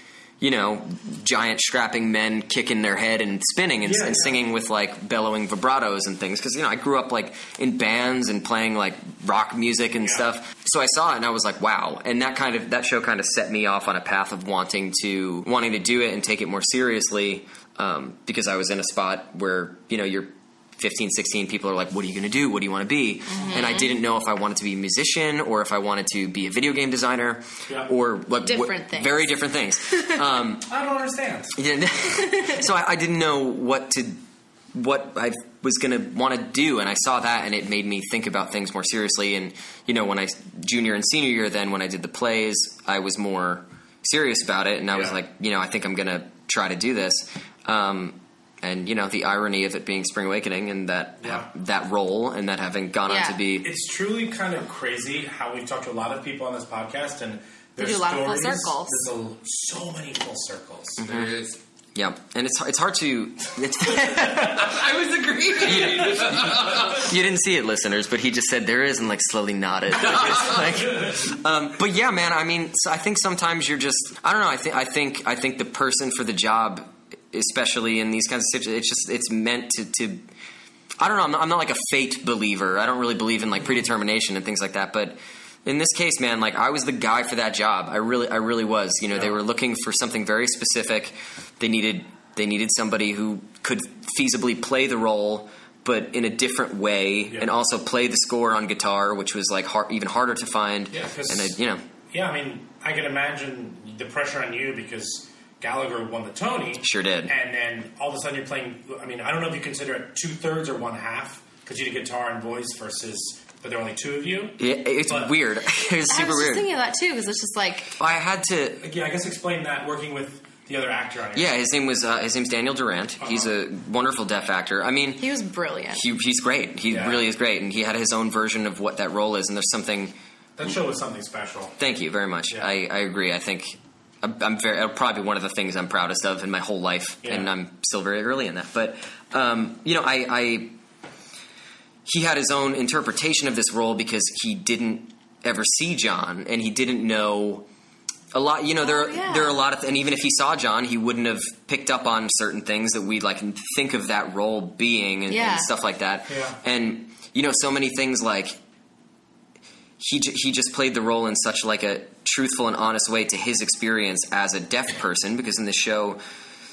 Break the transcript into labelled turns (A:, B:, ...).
A: you know, giant strapping men kicking their head and spinning and,
B: Yeah,
A: and
B: yeah.
A: singing with like bellowing vibratos and things. Because you know, I grew up like in bands and playing like rock music and
B: Yeah.
A: stuff. So I saw it and I was like, wow. And that kind of that show kind of set me off on a path of wanting to wanting to do it and take it more seriously. Um, because I was in a spot where you know you're 15, 16 people are like, what are you going to do? What do you want to be? And I didn't know if I wanted to be a musician or if I wanted to be a video game designer
B: Yeah.
A: or like
C: Different
A: wh-
C: things.
A: very different things. Um,
B: I don't understand.
A: yeah, so I, I didn't know what to what I was going to want to do, and I saw that, and it made me think about things more seriously. And you know, when I junior and senior year, then when I did the plays, I was more serious about it, and I was like, you know, I think I'm going to try to do this. Um, and you know, the irony of it being Spring Awakening and that
B: Yeah.
A: that role, and that having gone on to be
B: It's truly kind of crazy how we've talked to a lot of people on this podcast, and there's
C: do a lot of full circles.
B: There's a, so many full circles.
D: There is.
A: yeah, and it's it's hard to. It's,
D: I was agreeing.
A: You didn't see it, listeners, but he just said there is and like slowly nodded. Like- um, but yeah, man. I mean, so I think sometimes you're just I don't know. I think I think I think the person for the job, especially in these kinds of situations, it's just it's meant to. to I don't know. I'm not, I'm not like a fate believer. I don't really believe in like predetermination and things like that. But in this case, man, like I was the guy for that job. I really, I really was. You know, they were looking for something very specific. They needed they needed somebody who could feasibly play the role, but in a different way,
B: Yeah.
A: and also play the score on guitar, which was like hard, even harder to find.
B: Yeah,
A: and I, you know,
B: yeah, I mean, I can imagine the pressure on you because Gallagher won the Tony.
A: Sure did.
B: And then all of a sudden you're playing. I mean, I don't know if you consider it two thirds or one half because you did guitar and voice versus, but there are only two of you.
A: Yeah, it's
B: But-
A: weird. it's
C: I was just
A: weird.
C: thinking of that too because it's just like
A: I had to.
B: Yeah, I guess explain that working with the other actor on your
A: Yeah, his name was uh, his name's Daniel Durant. He's a wonderful deaf actor. I mean,
C: he was brilliant.
A: he, he's great. He
B: Yeah.
A: really is great, and he had his own version of what that role is. And there's something.
B: That show was something special.
A: Thank you very much.
B: Yeah.
A: I, I agree. I think I'm, I'm very. Probably one of the things I'm proudest of in my whole life,
B: Yeah.
A: and I'm still very early in that. But um, you know, I, I he had his own interpretation of this role because he didn't ever see John, and he didn't know a lot. You know, there
C: Oh, yeah.
A: there are a lot of, and even if he saw John, he wouldn't have picked up on certain things that we like think of that role being and,
C: Yeah.
A: and stuff like that.
B: Yeah.
A: And you know, so many things like he j- he just played the role in such like a truthful and honest way to his experience as a deaf person because in the show